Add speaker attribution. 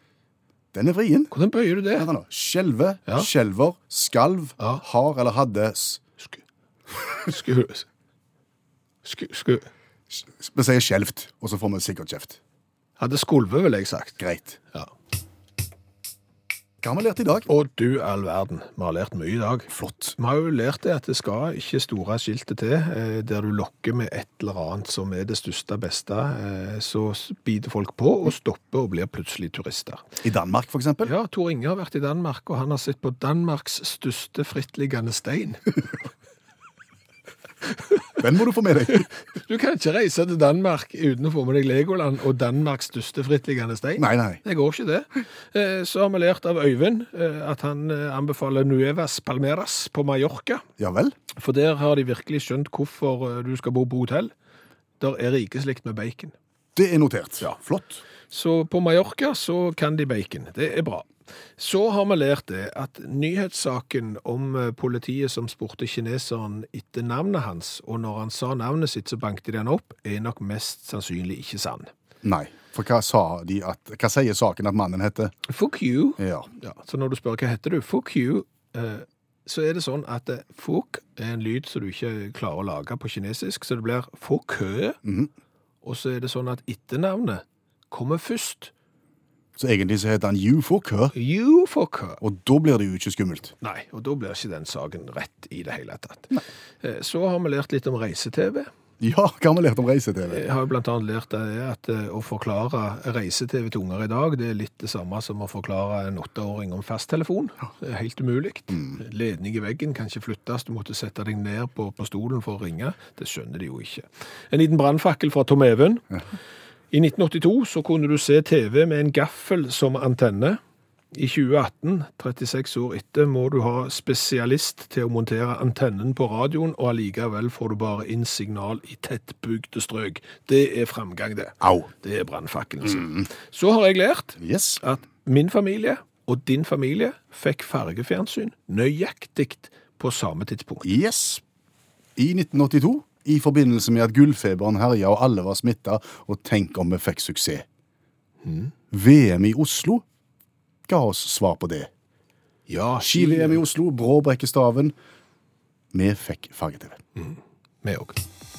Speaker 1: Den er vrien.
Speaker 2: Hvordan bøyer du det?
Speaker 1: Vent nå. Skjelve,
Speaker 2: Ja.
Speaker 1: skjelver, skalv,
Speaker 2: Ja.
Speaker 1: har eller hadde s-
Speaker 2: Sku... Sku... Sku... sku.
Speaker 1: Vi sier skjelvt, og så får vi sikkert kjeft.
Speaker 2: Hadde skolve, vil jeg sagt.
Speaker 1: Greit.
Speaker 2: Ja.
Speaker 1: Hva har vi lært i dag?
Speaker 2: Og du all verden, vi har lært mye i dag.
Speaker 1: Flott.
Speaker 2: Vi har jo lært det at det skal ikke store skiltet til, eh, der du lokker med et eller annet som er det største beste, eh, så s- biter folk på og stopper og blir plutselig turister.
Speaker 1: I Danmark, for eksempel.
Speaker 2: Ja, Tor Inge har vært i Danmark, og han har sett på Danmarks største frittliggende stein.
Speaker 1: Den må du få med deg.
Speaker 2: Du kan ikke reise til Danmark uten å få med deg Legoland og Danmarks største frittliggende stein.
Speaker 1: Nei, nei.
Speaker 2: Det går ikke, det. Eh, Så har vi lært av Øyvind eh, at han eh, anbefaler Nuevas Palmeras på Mallorca.
Speaker 1: Ja vel?
Speaker 2: For der har de virkelig skjønt hvorfor eh, du skal bo på hotell. Der er det ikke slikt med bacon.
Speaker 1: Det er notert. Flott.
Speaker 2: Så på Mallorca så kan de bacon. Det er bra. Så har vi lært det at nyhetssaken om eh, politiet som spurte kineseren etter navnet hans, og når han sa navnet sitt, så banket de han opp, er nok mest sannsynlig ikke sann.
Speaker 1: Nei. For hva sa de at Hva sier saken at mannen heter?
Speaker 2: Fuck you.
Speaker 1: Ja.
Speaker 2: Ja, så når du spør hva heter du, fuck you, eh, så er det sånn at eh, fuck er en lyd som du ikke klarer å lage på kinesisk, så det blir fuck hø. Og så er det sånn at etternavnet kommer først.
Speaker 1: Så egentlig så heter han You Fuck Her,
Speaker 2: You fuck hø.
Speaker 1: og da blir det jo ikke skummelt.
Speaker 2: Nei, og da blir ikke den saken rett i det hele tatt. Eh, Så har vi lært litt om reise-TV.
Speaker 1: Ja, hva har vi lært om reise-TV?
Speaker 2: Jeg har jo blant annet lært det at eh, å forklare reise-TV til unger i dag, det er litt det samme som å forklare en åtteåring om fasttelefon. Det er helt umulig. Ledning i veggen kan ikke flyttes, du måtte sette deg ned på, på stolen for å ringe. Det skjønner de jo ikke. En liten brannfakkel fra Tom Even. I 1982 så kunne du se TV med en gaffel som antenne. I 2018, 36 år etter, må du ha spesialist til å montere antennen på radioen, og allikevel får du bare inn signal i tettbygde strøk. Det er framgang, det.
Speaker 1: Au.
Speaker 2: Det er brannfakkelen sin. Så har jeg lært
Speaker 1: Yes.
Speaker 2: at min familie og din familie fikk fargefjernsyn nøyaktig på samme tidspunkt.
Speaker 1: Yes. I 1982, i forbindelse med at gullfeberen herja og alle var smitta, og tenk om vi fikk suksess. Hmm? VM i Oslo ga oss svar på det.
Speaker 2: Ja,
Speaker 1: Ski-VM i Oslo, Brå brekker staven. Vi fikk farge-TV.
Speaker 2: Vi òg.